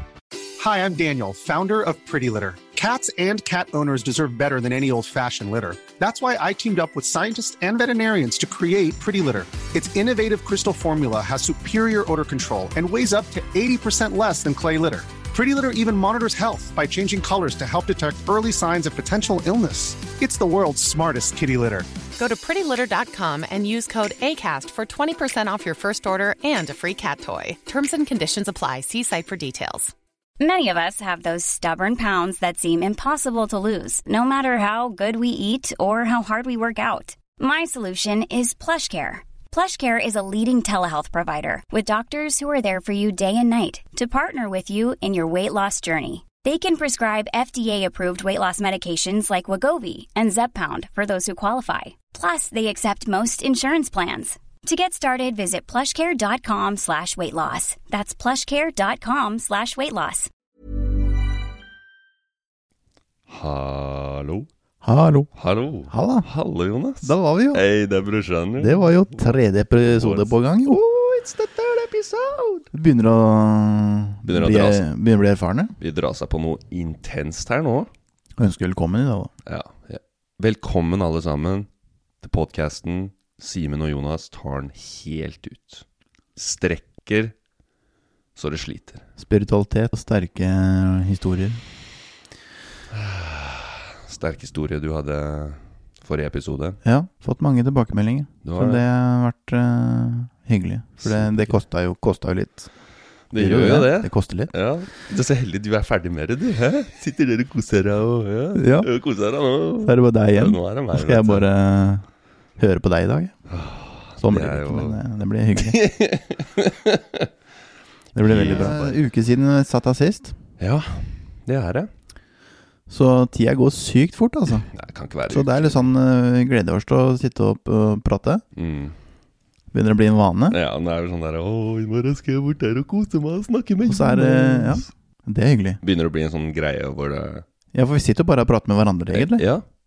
Hi, I'm Daniel, founder of Pretty Litter. Cats and cat owners deserve better than any old fashioned litter. That's why I teamed up with scientists and veterinarians to create Pretty Litter. Its innovative crystal formula has superior odor control and weighs up to 80% less than clay litter. Pretty Litter even monitors health by changing colors to help detect early signs of potential illness. It's the world's smartest kitty litter. Go to prettylitter.com and use code ACAST for 20% off your first order and a free cat toy. Terms and conditions apply. See site for details. Many of us have those stubborn pounds that seem impossible to lose, no matter how good we eat or how hard we work out. My solution is PlushCare. PlushCare is a leading telehealth provider with doctors who are there for you day and night to partner with you in your weight loss journey. They can prescribe FDA-approved weight loss medications like Wagovi and Zepbound for those who qualify. Plus, they accept most insurance plans. To get started, visit plushcare.com slash weight loss. That's plushcare.com slash weight loss. Hallo. Hallo. Hallo. Halla. Hallo, Jonas. Da var vi jo. Hei, det er brorsan. Det var jo tredje episode på gang, jo. Oh, it's the third episode. Vi Begynner å, Begynner å bli, begynner å bli erfarne. Vi drar seg på noe intenst her nå. Ønsker velkommen i dag, da. Ja. ja. Velkommen alle sammen til podkasten Simen og Jonas tar den helt ut. Strekker så det sliter. Spiritualitet og sterke historier. Sterk historie du hadde forrige episode. Ja, fått mange tilbakemeldinger. Du Så det det. har vært uh, hyggelig. For det, det kosta jo, jo litt. Det gjør jo det. Det koster litt. Ja, Du er så heldig du er ferdig med det, du. Hæ? Sitter dere og koser deg og ja. Ja. Ja, Koser deg nå. Så er det bare deg Ja, igjen. nå er det meg. skal jeg bare høre på deg i dag. Sånn blir det jo- men eh, det blir hyggelig. Det blir veldig bra. En uke siden vi satt her sist. Ja, det er det. Så tida går sykt fort, altså. Nei, det kan ikke være Så det er litt sånn uh, Vi gleder oss til å sitte opp og prate. mm. Begynner å bli en vane. Ja, nå er det sånn der Å, i morgen skal jeg bort der og kose meg og snakke med Og så er det Ja, det er hyggelig. Begynner å bli en sånn greie hvor det Ja, for vi sitter jo bare og prater med hverandre, egentlig. Ja,